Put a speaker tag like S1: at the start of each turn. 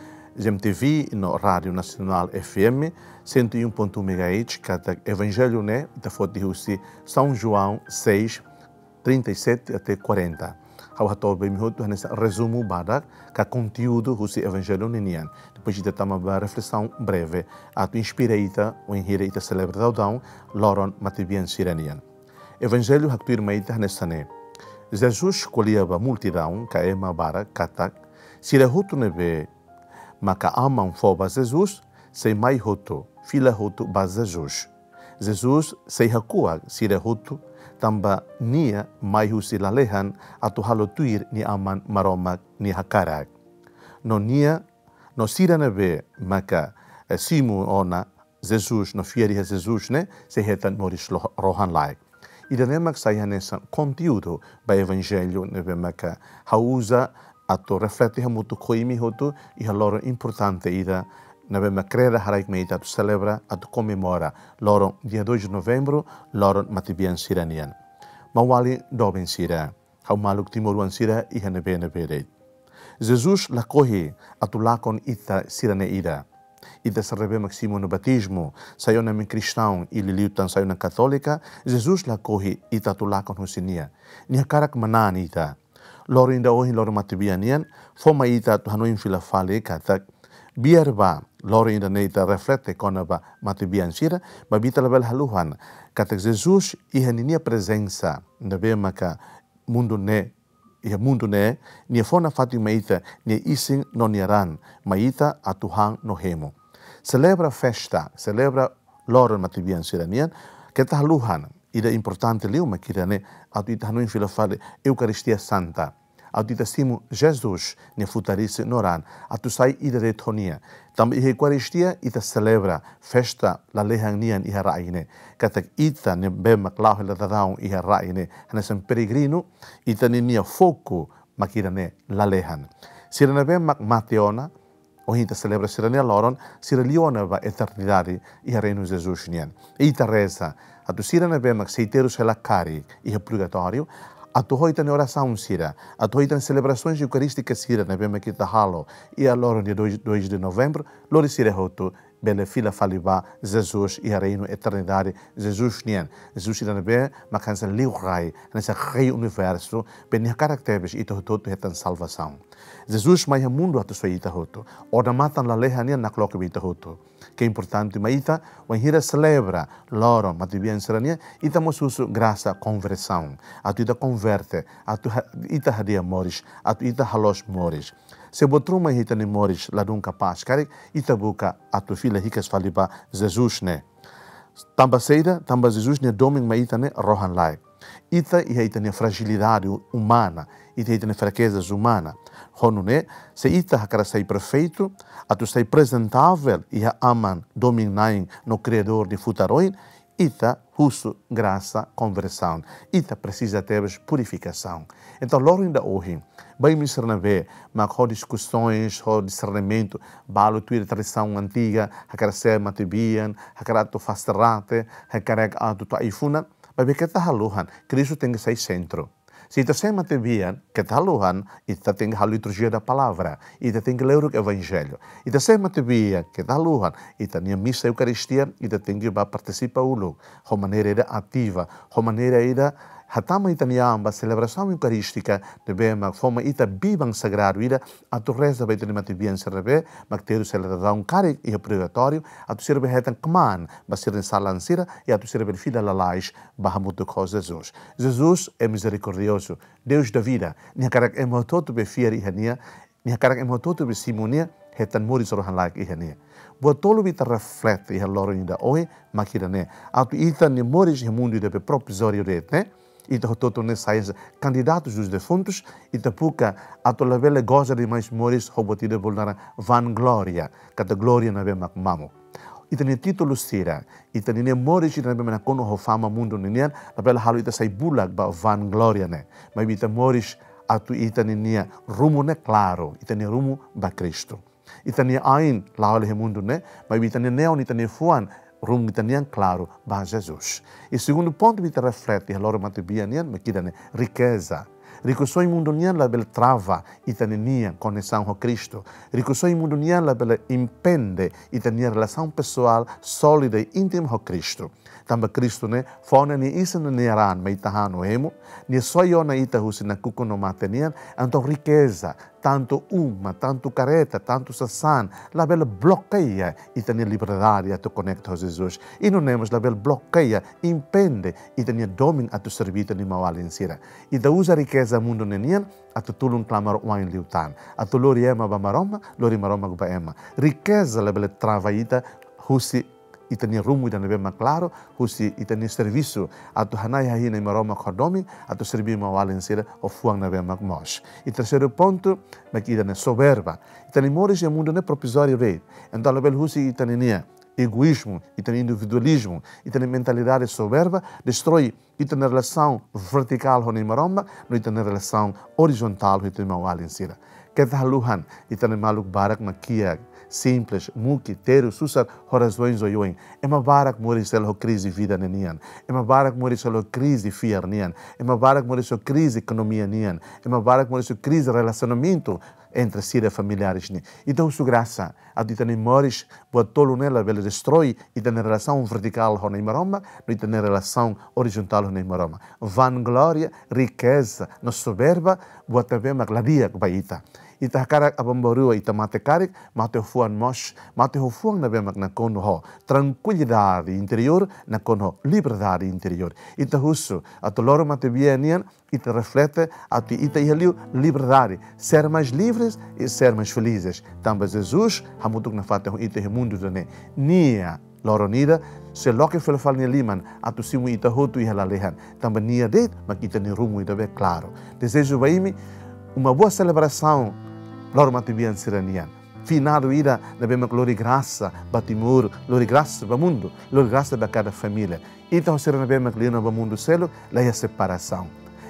S1: GMTV no Rádio Nacional FM 101.1 MHz cada Evangelho né da foto de São João 6 37 até 40 hau hato be mi hotu hanesa resumo badak ka conteúdo husi evangelho nenian depois de tama ba reflexão breve atu inspiraita o enhira ita celebra down loron matibian siranian evangelho haktu irma ita hanesa ne Jesus escolhia a multidão ka ema bara katak sira hutu nebe maka amam foba Jesus sei mai hutu fila hutu ba Jesus. Jesus sei hakua sira hutu tamba nia mai husi lalehan atu halo tuir ni aman maromak ni hakarak. No nia, no sirana be maka eh, simu ona Jesus, no fieri ha Jesus ne, se hetan moris rohan laik. Ida nemak saya nessa conteúdo ba evangelho ne be maka hausa ato reflete ha mutu koimi hotu i ha loro importante ida na bema creda haraik meita tu celebra atu comemora loro dia 2 de novembro loro matibian siranian mawali doben sira hau maluk timoruan sira i hane bene bere. Jesus la kohi atu lakon ita sirane ida ida serebe maximo no batismo sayo na cristão e liliutan sayo na católica Jesus la kohi ita tu lakon husinia ni karak manani ita loro inda ohin loro matibianian foma ita tu hanoin fila fale katak biar ba loro inda neita reflete kona ba matibian sira ba bita label haluhan kata Jesus iha ni presença na bema ka mundo ne iha mundo ne ni fona fatu maita ni isin no niaran maita atuhang no hemo celebra festa celebra loro matibian siranian que haluhan ida importante liu makirane atu ita hanu fila fale eucaristia santa audita simu Jesus ne futarice noran atu sai ida de tonia tam ihe Eucaristia ita celebra festa la lehanian iha raine katak ita ne be maklau la tadaun iha raine hana sem peregrino ita ne nia foco makirane la lehan sirana be mak mateona o hita celebra sirania loron sira liona va eternidade iha reino Jesus nian ita reza atu sirana be mak seiteru purgatorio Atu hoita ne oração sira, atu hoita ne celebrações eucarísticas sira, ne bema kita halo, e a loro de 2 de novembro, lori sira hoto, bele fila faliba, Jesus e reino eternidade, Jesus nien, Jesus ira ne be, makan sa liu rai, nessa rei universo, ben caracteres ito hoto hetan salvação. Jesus mai mundo atu so ita hoto, ora matan la leha nia nakloke ita hoto que importante, mas ita, o hira celebra, loro, mas bien serania, ita mosusu graça conversão, atu ita converte, atu ita hadia moris, atu ita halos moris. Se botruma ita ni moris, ladun capaz, kare, ita buka, atu fila hikas faliba, Jesus ne. Tamba seida, tamba Jesus ne doming ma ita ne rohan lai. Ita ia ita ne fragilidade humana, ita ita ne fraquezas humana. honune se ita hakara sai perfeito atu sai presentável e aman dominain no criador de futaroin ita husu graça conversão. Ita precisa ter purificação. Então logo ainda hoje bem me ser na ver mas com discussões com discernimento balo tua tradição antiga hakara ser matibian hakara tu fasterate hakara atu tu ifuna mas que tá haluhan Cristo tem que ser centro Se ita sema te vian, que taluhan, ita tem a liturgia da palavra, ita tem que ler o evangelho. Ita sema te vian, que taluhan, ita nia missa eucaristia, ita tem que participar ulo, de maneira ativa, de maneira ida hatama ita niamba celebração eucarística de bema foma ita bibang sagrado ida a tu reza baita ni mati bien serve makteru celebração cari e purgatório a tu serve hetan kman basir em salan sira e a tu serve fida la lais bahamuto ko Jesus Jesus é misericordioso Deus da vida ni karak emototo be fieri hania ni karak emototo be simonia hetan mori soro hanlak ihane Boa tolo ita reflete iha loro ainda oi makira ne. Atu ita ne moris mundo de propisório rete, né? Ita hototo ne saia candidatos dos defuntos, ita puka ato levele goza de mais moris robotida volnara van glória, kata glória na bema mamo. Ita ne título sira, ita ne moris ita bema na kono ho fama mundo ninian, la bela halu ita sai bulag ba van glória ne. Mas ita moris atu ita ne rumo ne claro, ita ne rumo ba Cristo. Itania ain laole he mundo né, mas itania neon itania fuan rum itania claro ba Jesus. E segundo ponto ita reflete a loro matubianian, me kidane riqueza. Ricossoi mundo nian la bel trava itania conexão com Cristo. Ricossoi mundo nian la bel impende itania relação pessoal sólida e íntima com Cristo. Tamba Cristo ne fona ni isa na niaran mai tahano emo, ni soyo na ita husi na kuko no matenian, anto riqueza, tanto uma, tanto careta, tanto sassan, la bela bloqueia e tem liberdade a tu conectar a Jesus. E não temos la bela bloqueia, impende e tem domínio a tu servir de mal em sira. E da usa riqueza mundo nenian, a tu tulun clamar wain liutan. A tu lori ema ba maroma, lori maroma ba ema. Riqueza la bela travaita, husi e tinha rumo e também mais claro, husi e tinha serviço a tu hanai hahi na maroma kordomi, a tu servir ma walencera o fuang na bem mak mos. E terceiro ponto, mas que é soberba. E tinha moris e mundo ne propisório rei. Então a bel husi e tinha egoísmo, e tem individualismo, e tem mentalidade soberba, destrói e tem relação vertical com a maroma, não tem relação horizontal com a walencera. Que luhan, e tem maluk barak makiag, simples, muki, teru, susar, horazões oioin. É uma barak mori selo crise vida nenian. É uma barak mori selo crise fiar nian. É uma barak mori selo crise economia nian. É uma barak mori selo crise relacionamento entre si e familiares. Ni. Então, su graça, a ti tani moris, boa tolo nela, bela destrói, e tem relação vertical com a maroma, e tem relação horizontal com a maroma. Vanglória, riqueza, no soberba, boa também, mas gladia, baita ita karak abambarua ita mate karik mate fuan mos mate fuan na bemak na kono ho. Tranquilidade interior na kono liberdade interior. Ita husu ato loro mate bienian ita reflete ato ita ihaliu liberdade ser mais livres e ser mais felizes tamba Jesus hamutuk na fate ita mundo done nia loro nida se loke fel fal ni liman atu simu ita hotu i halalehan tamba nia det mak ita ni rumu ita be claro desejo baimi uma boa celebração loro matibian siranian. Finado ira bema glória graça batimur, glória graça para mundo, glória graça para cada família. Ita hosira na bema glória para mundo selo, lá é separação.